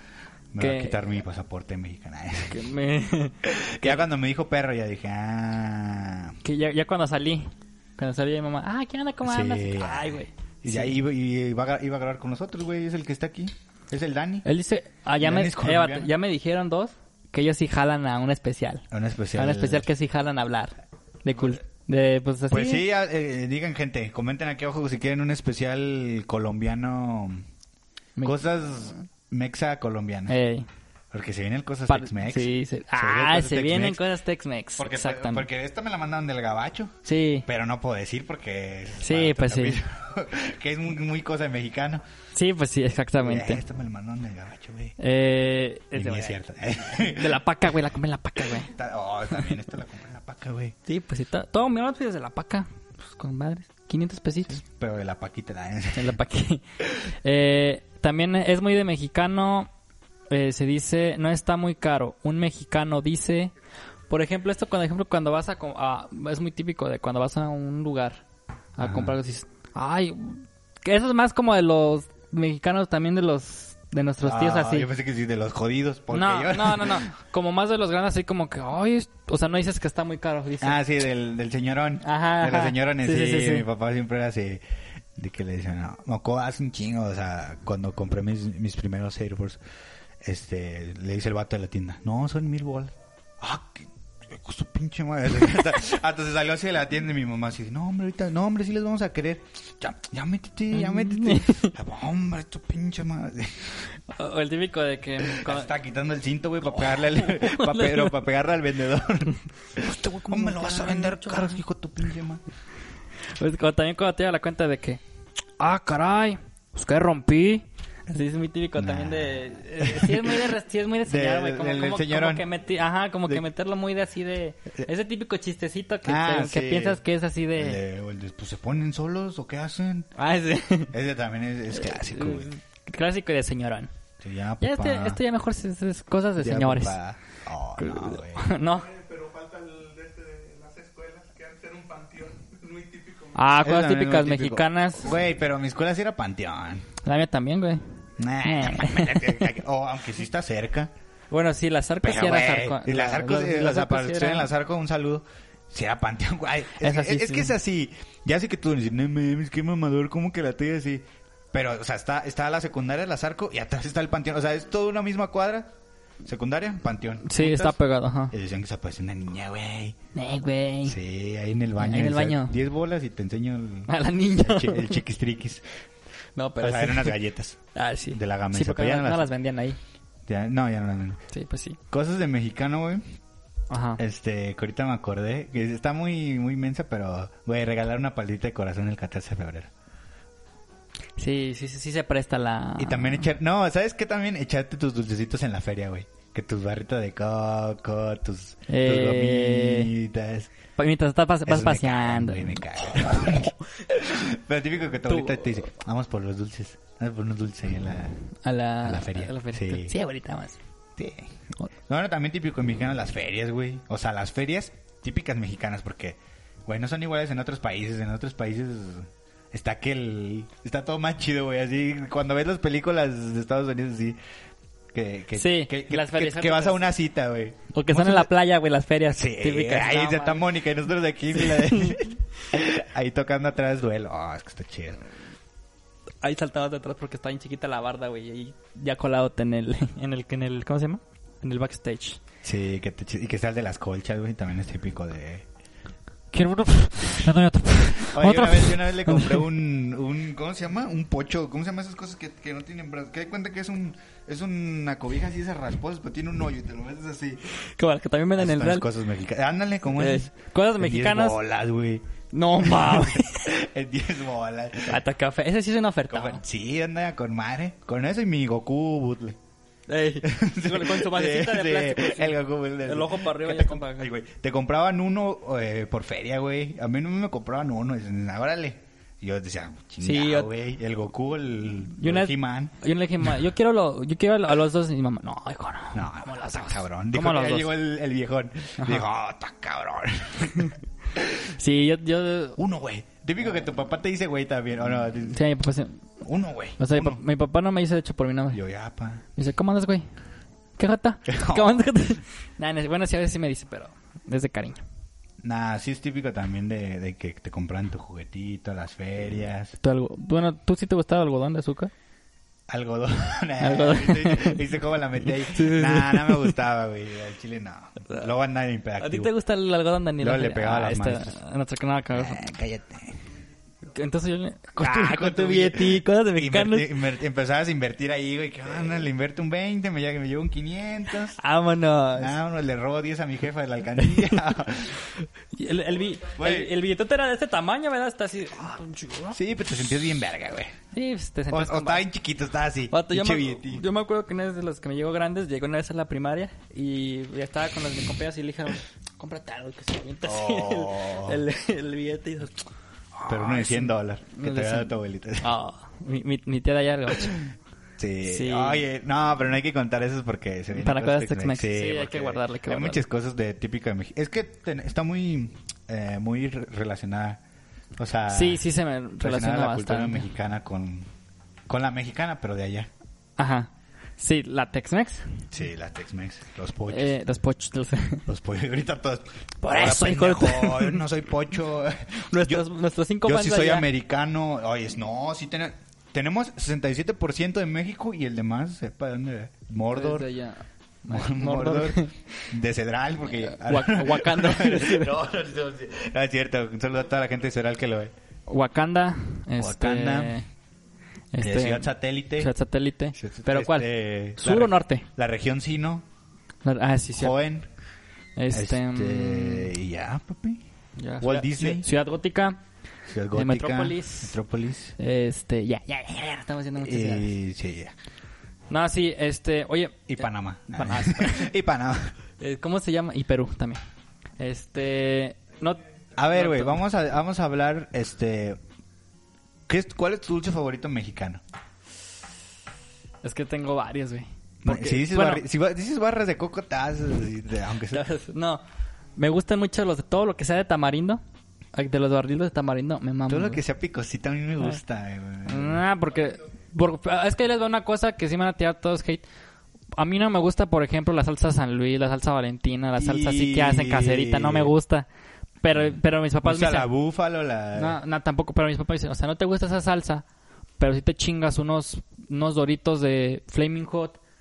me va Que- a quitar mi pasaporte mexicano. Que me... ya cuando me dijo perro, ya dije, ah. Que ya, ya cuando salí, cuando salí mi mamá, ah, ¿qué onda? ¿Cómo andas? sí. Ay, güey. Y ya iba, iba, a, gra- iba a grabar con nosotros, güey, es el que está aquí. Es el Dani. Él dice, ah, ya Ya me, eres eh, colombiano. vato, ya me dijeron dos que ellos sí jalan a un especial. Un especial. A un especial que sí jalan a hablar. De cul- de, pues, así. Pues sí, ya, eh, digan gente, comenten aquí abajo si quieren un especial colombiano. Me- Cosas mexa colombiana. Ey. Porque se vienen cosas Par- Tex-Mex. Sí, se- vienen ah, cosas se vienen Tex-Mex. cosas Tex-Mex. Porque, Exactamente. porque esta me la mandaron del gabacho. Sí, Pero no puedo decir porque... es Sí, para otro pues sí. capítulo, que es muy, muy cosa de mexicano. sí, pues sí, exactamente. Eh, Esta me la mandaron del gabacho, güey. Eh, Y es de- ni es cierta. De la paca, güey, la comen la paca, güey. Ta- Oh, también esta la compré en la paca, güey. Sí, pues sí, to- todo mi outfit es de la paca. Pues con madres, 500 pesitos. Pero de la paquita la... En la paca. Eh, también es muy de mexicano. eh, se dice, no está muy caro. Un mexicano dice, por ejemplo, esto, por ejemplo, cuando vas a, com- a- Es muy típico de cuando vas a un lugar a Ajá. comprar algo. Dices, ay, que eso es más como de los mexicanos también de los. De nuestros tíos Ah, así. Yo pensé que sí, de los jodidos. Porque No, yo... no, no, no. Como más de los grandes, así como que, ay, es- o sea, no dices que está muy caro. Dices, Ah, sí, del, del señorón. Ajá, De los ajá. señorones, Sí, sí, sí, sí, sí. Mi papá siempre era así. De que le decían, no, me cobas un chingo. O sea, cuando compré mis, mis primeros Air Force, este, le dice el vato de la tienda, no, son mil bolas. Ah, que me costó pinche madre. Hasta, hasta se salió así de la tienda y mi mamá así, no, hombre, ahorita, no, hombre, sí les vamos a querer. Ya, ya métete, ya métete. "Ah, hombre, tu pinche madre. O o el típico de que. cuando- Está quitando el cinto, güey, para pegarle al, pa' pe- pero para pegarle al vendedor. ¿Cómo me lo vas a vender caro, hijo de tu pinche madre? pues, cuando- también cuando te da la cuenta de que. Ah, caray, pues que rompí. Así es muy típico Nah. también de. eh, sí, es muy de, re- sí es muy de señor, De- güey. Como, del- del como- señorón. como que meti- Ajá, como que De- Eh, meterlo muy de así de. Ese típico chistecito que, Ah, que- que sí. piensas que es así de. Le- o el de, pues se ponen solos o qué hacen. Ah, ese. Ese también es, es clásico, güey. Clásico de señorón. Se llama Ya papá. este, este ya mejor es, es cosas de Se llama señores. papá. Oh, no, güey. no. Pero falta el de este de las escuelas, que han de ser un panteón. Es muy típico. Ah, Eso cosas también es típicas muy típico. mexicanas. Güey, pero mi escuela sí era panteón. La mía también, güey. Nah, o aunque sí está cerca. Bueno, sí, las arcos Pero, Pues sí güey, eran arco- y las arcos, los- eh, los las arcos sí apariciones eran- en las arcos, un saludo. Si era panteón, güey. Es, Es así, es sí. que es así. Ya sé que tú dices, no mames, qué mamador, ¿cómo que la tuya así? Pero, o sea, está, está la secundaria, las arco, y atrás está el panteón. O sea, es toda una misma cuadra. Secundaria, panteón. Sí, Juntas. está pegado, ajá. Y decían que se apareció una niña, güey. Eh, güey. Sí, ahí en el baño. Ahí en el decía, baño. 10 bolas y te enseño el, A la niña. el, chi- el chiquistriquis. No, pero Pero o sea, sí. eran unas galletas. Ah, sí. de la Gamesa, Sí, porque pero ya no, no no las- las vendían ahí. Ya- no, ya no las venden. Sí, pues sí. Cosas de mexicano, güey. Ajá. Este, que ahorita me acordé, que está muy, muy mensa, pero voy a regalar una palita de corazón el 14 de febrero. Sí, sí, sí, sí se presta la... Y también echar, no, ¿sabes qué también? Echarte tus dulcecitos en la feria, güey. Que tus barritas de coco, tus, tus Eh, gomitas. Pa- Mientras estás pas- vas Eso me paseando. cagan, güey, me cagan. pero típico que tu Tú- abuelita te dice, vamos por los dulces, vamos por unos dulces ahí en la... A la... A la feria. a la feria. Sí. Sí. abuelita, más. Sí. No, no, también típico mexicano las ferias, güey. O sea, las ferias típicas mexicanas, porque, güey, no son iguales en otros países. En otros países está que el... Está todo más chido, güey. Así, cuando ves las películas de Estados Unidos, así... Que, que, Sí, que, las que- ferias que vas a una cita, güey. O que están en la playa, güey, las ferias Sí, típicas. ahí No, está madre. Mónica y nosotros aquí. la de- ahí tocando atrás duelo. Oh, es que está chido. Ahí saltabas de atrás porque estaba bien chiquita la barda, güey. Y ahí ya colado en el, en el, en el, ¿cómo se llama? En el backstage. Sí, que te, y que sea el de las colchas, güey. También es típico de... Quiero uno. No, no, otro. Oye, Otro. Una, vez, yo una vez le compré un, un. ¿Cómo se llama? Un pocho. ¿Cómo se llama esas cosas que, que no tienen brazos? Que hay cuenta que es un es una cobija así, esas rasposas, pero tiene un hoyo y te lo metes así. Como las que también venden en el Están las real. cosas mexicanas. Ándale, ¿cómo Eh, es? cosas En mexicanas. 10 bolas, güey. No mames. En 10 bolas. Hasta café. Ese sí es una oferta. Como- sí, anda con madre. Con eso y mi Goku Butler. Ey, con con su basecita Sí, de sí, plástico. sí. El Goku Butler. El ojo para arriba Que y te el com- compa- Ay, güey, Te compraban uno eh, por feria, güey. A mí no me compraban uno. Dicen, "Ah, órale. Y yo decía, Sí, chingada, yo- güey. El Goku, el, Yo el una vez- He-Man. Yo le dije, "Ma, yo quiero, lo, yo quiero a los dos. Y mi mamá, no, hijo, no. No, como los está dos. cabrón. Dijo, Como los ahí dos. llegó el, el viejón. Dijo, oh, está cabrón. Sí, yo, yo... uno, güey. Típico que tu papá te dice, güey, también. ¿o no? Sí, mi papá, sí. Uno, güey. O sea, mi, uno. pa- mi papá no me hizo de hecho por mi nombre. Yo, ya, pa. Me dice, ¿cómo andas, güey? ¿Qué jota? ¿Cómo andas, jota? Nah, no, bueno, sí, a veces sí me dice, pero es de cariño. Nah, sí es típico también de, de que te compran tu juguetito, las ferias. ¿Tú algo? Bueno, ¿tú sí te gustaba el algodón de azúcar? Algodón. Algodón. ¿Viste, viste cómo la metí ahí? Sí, sí, nah, sí. no me gustaba, güey. Al chile no. Luego andaba en hiperactivo. ¿A ti te gusta el algodón, Daniel? Luego le pegaba a las este, maestras. No te nada cabeza. Ah, cállate. Entonces yo le... Ah, con tu billete, cosas de mexicanos. Invertí- invertí- empezabas a invertir ahí, güey. ¿Qué onda? Le invierto un 20, me, lle- me llevo un 500. Vámonos. Ah, bueno, le robo 10 a mi jefa de la alcaldía. Y El, el, bi- Güey. el- el billetote era de este tamaño, ¿verdad? Está así. Ah, un chico. sí, pero te sentías bien verga, güey. Sí, pues, te O, o sentías como- estaba bien chiquito, estaba así. Vato, yo, pinche me, billetín. yo me acuerdo que una vez de las que me llegó grandes, llegó una vez a la primaria y ya estaba con las de compañeras y le dijeron, cómprate algo que se avienta así Oh. el, el- el billete. Y dices, Pero uno de 100 dólares. Que uno te de había dado 100. tu abuelita. "Ah, mi, mi, mi tía de allá, gabacho". Sí. Sí. Oye, no, pero no hay que contar eso porque se vienen Para cosas Tex-Mex. Sí, Sí, hay porque que guardarle, hay que guardarle. muchas cosas de típico de México. Es que ten- está muy, eh, muy re- relacionada. O sea, Sí, sí se me relacionada relaciona Ah. la cultura bastante. mexicana con, con la mexicana, pero de allá. Ajá. Sí, la Tex-Mex. Sí, las Tex-Mex, los pochos. Eh, los pochos. los- Los pollos, ahorita todos. Por "Ahora, eso, hijo de pendejo, tu- yo no soy pocho. nuestros, yo, nuestros cinco yo fans sí de soy allá. americano. Oye, no, sí ten- tenemos 67% de México y el demás, sepa de dónde. Mordor. Desde allá. Mor- Mordor Mordor. de Cedral, porque. Wa- Wakanda. no, no, no, no, no, es cierto. Un saludo a toda la gente de Cedral que lo ve. Eh, Wakanda. Este, Wakanda. Este, Eh, ciudad satélite. Ciudad satélite. Ciudad- ¿Pero cuál? este, la ¿Sur o reg- norte? La región Sino, Ah, sí, sí. joven. Este, mm, Este. y ya, papi. ya, Walt ciudad- Disney. Ciudad Gótica. Ciudad Gótica. Metrópolis. Metrópolis. Este, ya, ya, ya, ya, estamos haciendo muchas ciudades. Y, sí, ya. No, sí, este, oye. y Panamá. Panamá. y Panamá. eh, ¿Cómo se llama? Y Perú también. Este, no. A ver, no güey, to- vamos a, vamos a hablar, este... ¿qué es- ¿Cuál es tu dulce favorito mexicano? Es que tengo varios, güey. Porque- Si dices, bueno, barri- si ba- dices barras de coco, te haces así de- aunque sea... No, me gustan mucho los de todo lo que sea de tamarindo. Ay, De los barriles de tamarindo, me mamo. Todo lo güey. que sea picosita a mí me gusta, eh, güey. Ah, porque, por- es que ahí les va una cosa que sí me van a tirar todos hate. A mí no me gusta, por ejemplo, la salsa San Luis, la salsa Valentina, la salsa así que hacen caserita, no me gusta. Pero, pero mis papás O sea, me la dicen, búfalo, la... no, no, tampoco, pero mis papás dicen, o sea, no te gusta esa salsa, pero si te chingas unos, unos doritos de Flaming Hot,